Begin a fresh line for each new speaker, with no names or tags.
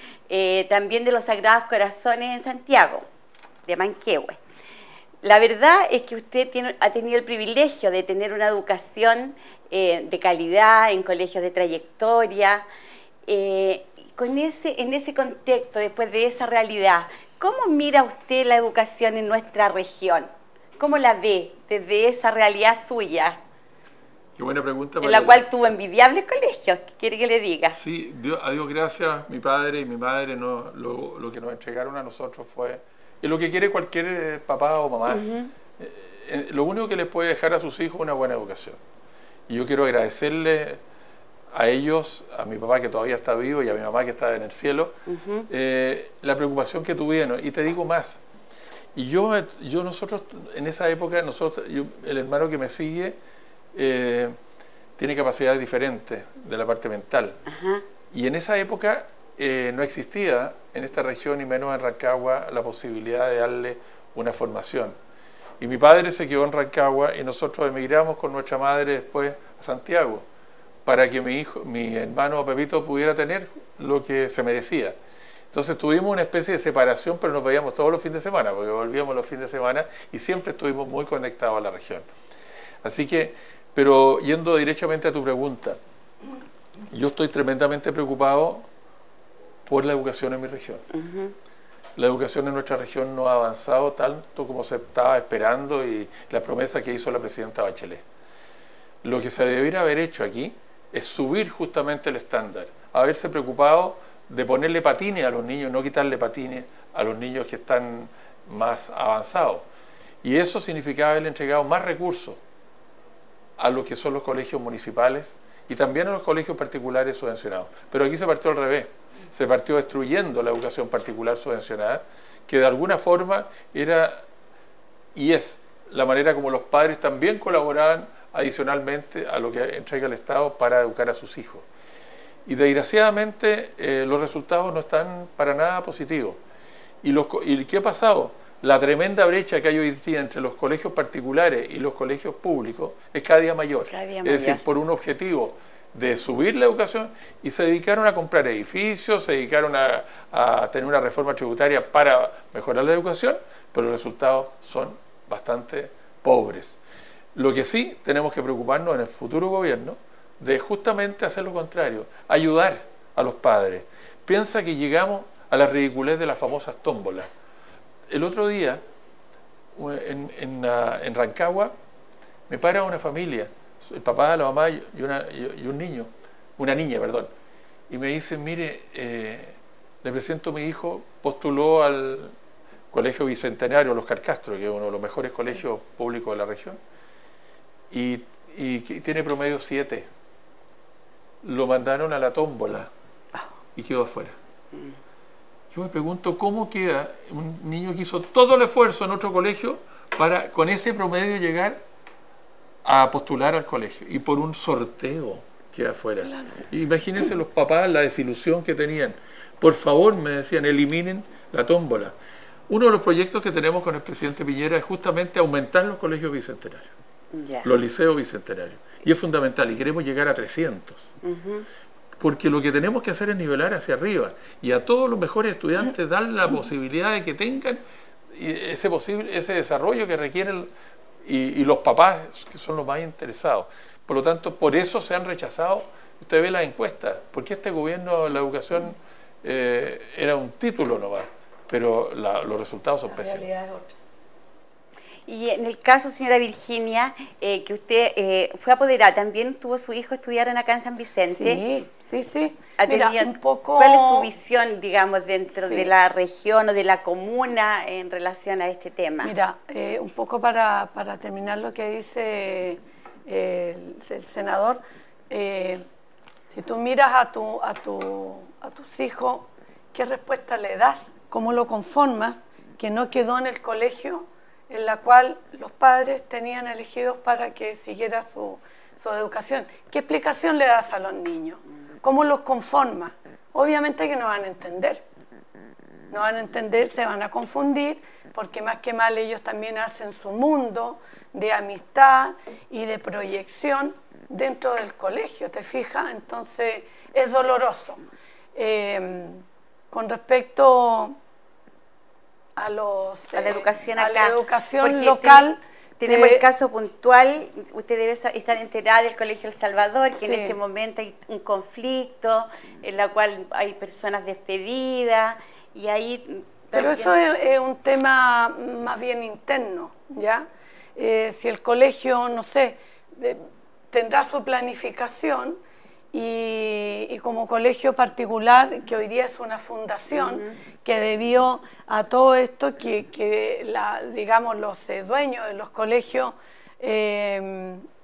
Eh, también de los Sagrados Corazones en Santiago, de Manquehue. La verdad es que usted ha tenido el privilegio de tener una educación eh, de calidad en colegios de trayectoria. con ese, en ese contexto, después de esa realidad, ¿Cómo mira usted la educación en nuestra región? ¿Cómo la ve desde esa realidad suya?
Qué buena pregunta.
En la cual tuvo envidiables colegios, ¿qué quiere que le diga?
Sí, a Dios gracias, mi padre y mi madre no, lo, que nos entregaron a nosotros fue, y lo que quiere cualquier eh, papá o mamá, eh, eh, lo único que les puede dejar a sus hijos es una buena educación. Y yo quiero agradecerle a ellos, a mi papá que todavía está vivo y a mi mamá que está en el cielo, eh, la preocupación que tuvieron. Y te digo más, y yo, yo nosotros, en esa época, nosotros, el hermano que me sigue eh, tiene capacidades diferentes de la parte mental. Y en esa época eh, no existía en esta región, y menos en Rancagua, la posibilidad de darle una formación. Y mi padre se quedó en Rancagua y nosotros emigramos con nuestra madre después a Santiago para que mi hijo, mi hermano Pepito pudiera tener lo que se merecía. Entonces tuvimos una especie de separación, pero nos veíamos todos los fines de semana, porque volvíamos los fines de semana y siempre estuvimos muy conectados a la región. Así que, pero yendo directamente a tu pregunta, yo estoy tremendamente preocupado por la educación en mi región. La educación en nuestra región no ha avanzado tanto como se estaba esperando y la promesa que hizo la presidenta Bachelet. Lo que se debiera haber hecho aquí es subir justamente el estándar, haberse preocupado de ponerle patines a los niños, no quitarle patines a los niños que están más avanzados. Y eso significaba haberle entregado más recursos a lo que son los colegios municipales y también a los colegios particulares subvencionados. Pero aquí se partió al revés, se partió destruyendo la educación particular subvencionada, que de alguna forma era y es la manera como los padres también colaboraban adicionalmente a lo que entrega el Estado para educar a sus hijos. Y desgraciadamente eh, los resultados no están para nada positivos. ¿Y, los, ¿Y qué ha pasado? La tremenda brecha que hay hoy día entre los colegios particulares y los colegios públicos es cada día mayor. es decir, por un objetivo de subir la educación y se dedicaron a comprar edificios, se dedicaron a, a tener una reforma tributaria para mejorar la educación, pero los resultados son bastante pobres. Lo que sí tenemos que preocuparnos en el futuro gobierno de justamente hacer lo contrario, ayudar a los padres. Piensa que llegamos a la ridiculez de las famosas tómbolas. El otro día, en, en, Rancagua, me para una familia, el papá, la mamá y, un niño, una niña, perdón, y me dice, mire, eh, le presento a mi hijo, postuló al Colegio Bicentenario Los Carcastro, que es uno de los mejores colegios públicos de la región, y, tiene promedio 7. Lo mandaron a la tómbola y quedó afuera. Yo me pregunto cómo queda un niño que hizo todo el esfuerzo en otro colegio para con ese promedio llegar a postular al colegio y por un sorteo queda afuera. Imagínense los papás la desilusión que tenían. Por favor, me decían, eliminen la tómbola. Uno de los proyectos que tenemos con el presidente Piñera es justamente aumentar los colegios bicentenarios los liceos bicentenarios. Y es fundamental, y queremos llegar a 300. Porque lo que tenemos que hacer es nivelar hacia arriba y a todos los mejores estudiantes dar la posibilidad de que tengan ese, posible, ese desarrollo que requieren y, los papás que son los más interesados. Por lo tanto, por eso se han rechazado, usted ve las encuestas, porque este gobierno, la educación eh, era un título nomás, pero los resultados son pésimos.
Y en el caso, señora Virginia, eh, que usted eh, fue apoderada, también tuvo su hijo estudiaron acá en San Vicente.
Sí, sí, sí.
Mira, un poco... ¿Cuál es su visión, digamos, dentro de la región o de la comuna en relación a este tema?
Mira, eh, un poco para, para, terminar lo que dice el, senador, si tú miras a, tu, a, tu, a tus hijos, ¿qué respuesta le das? ¿Cómo lo conformas? Que no quedó en el colegio en la cual los padres tenían elegidos para que siguiera su, su educación. ¿Qué explicación le das a los niños? ¿Cómo los conforma? Obviamente que no van a entender. No van a entender, se van a confundir, porque más que mal ellos también hacen su mundo de amistad y de proyección dentro del colegio, ¿te fijas? Entonces es doloroso. Eh, con respecto a los
a la educación acá,
la educación local
tenemos el caso puntual usted debe estar enterada del colegio El Salvador que en este momento hay un conflicto en la cual hay personas despedidas y ahí
pero eso es, un tema más bien interno ya eh, si el colegio no sé tendrá su planificación y, como colegio particular, que hoy día es una fundación, que debió a todo esto que, la, digamos, los eh, dueños de los colegios em,